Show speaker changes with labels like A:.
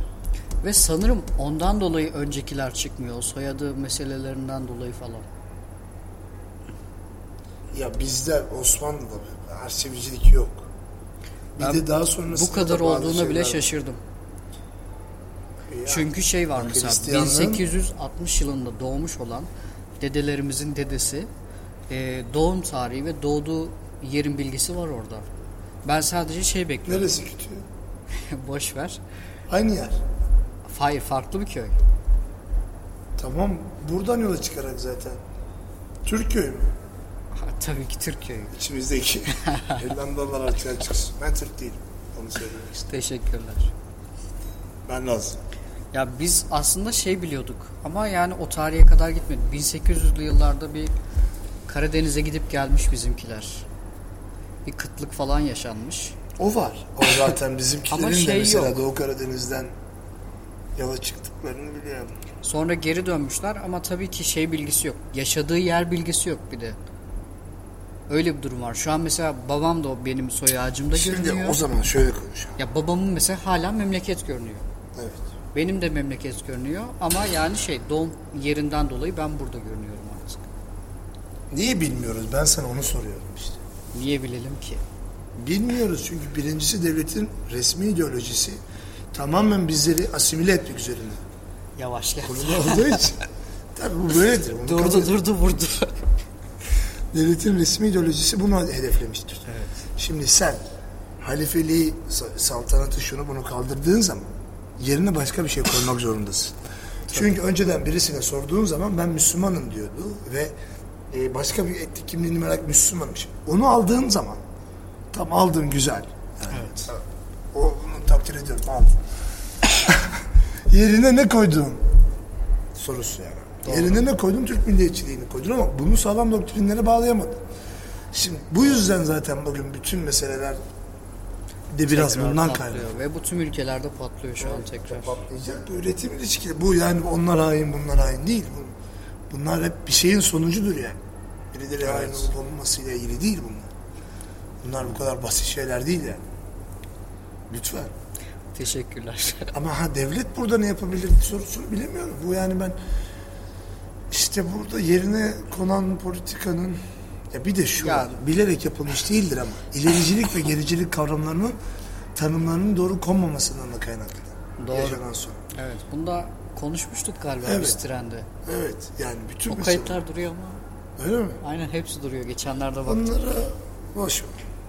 A: Ve sanırım ondan dolayı öncekiler çıkmıyor. O Soyadı meselelerinden dolayı falan.
B: Ya bizde Osmanlı'da arşivcilik yok. Bir
A: Ben
B: de daha sonrasında
A: Bu kadar
B: da bazı
A: olduğuna bile
B: şeyler-
A: şaşırdım.
B: Ya,
A: Çünkü şey var mesela
B: Hristiyanlığın-
A: 1860 yılında doğmuş olan dedelerimizin dedesi e, doğum tarihi ve doğduğu yerin bilgisi var orada. Ben sadece şey bekliyorum.
B: Neresi kötü?
A: Boş ver.
B: Aynı yer.
A: Hayır farklı bir köy.
B: Tamam. Buradan yola çıkarak zaten. Türköy mü?
A: Ha, Tabii ki Türk köyü.
B: İçimizdeki. Hollandalılar artık çıksın. Ben Türk değilim. Onu söyleyeyim.
A: Teşekkürler.
B: Ben lazım.
A: Ya biz aslında şey biliyorduk ama yani o tarihe kadar gitmedi. 1800'lü yıllarda bir Karadeniz'e gidip gelmiş bizimkiler. Bir kıtlık falan yaşanmış.
B: O var. O zaten bizimkilerin
A: Ama
B: de
A: şey
B: mesela
A: yok.
B: Doğu Karadeniz'den yola çıktıklarını biliyorum.
A: Sonra geri dönmüşler ama tabii ki şey bilgisi yok. Yaşadığı yer bilgisi yok bir de. Öyle bir durum var. Şu an mesela babam da o benim soy ağacımda
B: Şimdi
A: görünüyor.
B: o zaman şöyle konuşalım.
A: Ya babamın mesela hala memleket görünüyor.
B: Evet.
A: Benim de memleket görünüyor ama yani şey doğum yerinden dolayı ben burada görünüyorum artık.
B: Niye bilmiyoruz? Ben sana onu soruyorum işte.
A: Niye bilelim ki?
B: Bilmiyoruz çünkü birincisi devletin resmi ideolojisi tamamen bizleri asimile etmek üzerine
A: Yavaş gel.
B: kurulu olduğu için. Tabii bu böyledir. Onu kabul
A: Durdu
B: ediyorum.
A: durdu vurdu.
B: Devletin resmi ideolojisi bunu hedeflemiştir. Şimdi sen halifeliği, sa- saltanatı şunu bunu kaldırdığın zaman yerine başka bir şey koymak zorundasın. Çünkü önceden birisine sorduğun zaman ben Müslümanım diyordu ve e, başka bir etnik kimliğini merak Müslümanım. Şimdi onu aldığın zaman tam aldın güzel.
A: Evet.
B: O bunu takdir ediyorum aldın. Yerine ne koydun? Sorusu yani. Yerine ne koydun? Türk milliyetçiliğini koydun ama bunu sağlam doktrinlere bağlayamadın. Şimdi bu yüzden zaten bugün bütün meseleler de biraz
A: Tekrar
B: bundan
A: patlıyor.
B: kaynaklı.
A: Ve bu tüm ülkelerde patlıyor şu an tekrar.
B: Patlayacak bu üretim ilişkili. Bu yani onlar hain bunlar hain değil. Bu- Bunlar hep bir şeyin sonucudur yani. Birileri hain olup olmamasıyla ilgili değil bunlar. Bunlar bu kadar basit şeyler değil yani. Lütfen.
A: Teşekkürler.
B: Ama ha devlet burada ne yapabilir sorusunu bilemiyorum. Bu yani ben işte burada yerine konan politikanın ya bir de şu
A: Ya-
B: var, bilerek yapılmış değildir ama ilericilik ve gericilik kavramlarının tanımlarının doğru konmamasından da kaynaklı.
A: Doğru.
B: Yaşanan sorun.
A: evet. Bunda konuşmuştuk galiba
B: Evet.
A: biz trende.
B: Evet yani bütün
A: O
B: mesele-
A: kayıtlar duruyor ama
B: Öyle mi?
A: aynen hepsi duruyor. Geçenlerde bak.
B: Onlara boş ver.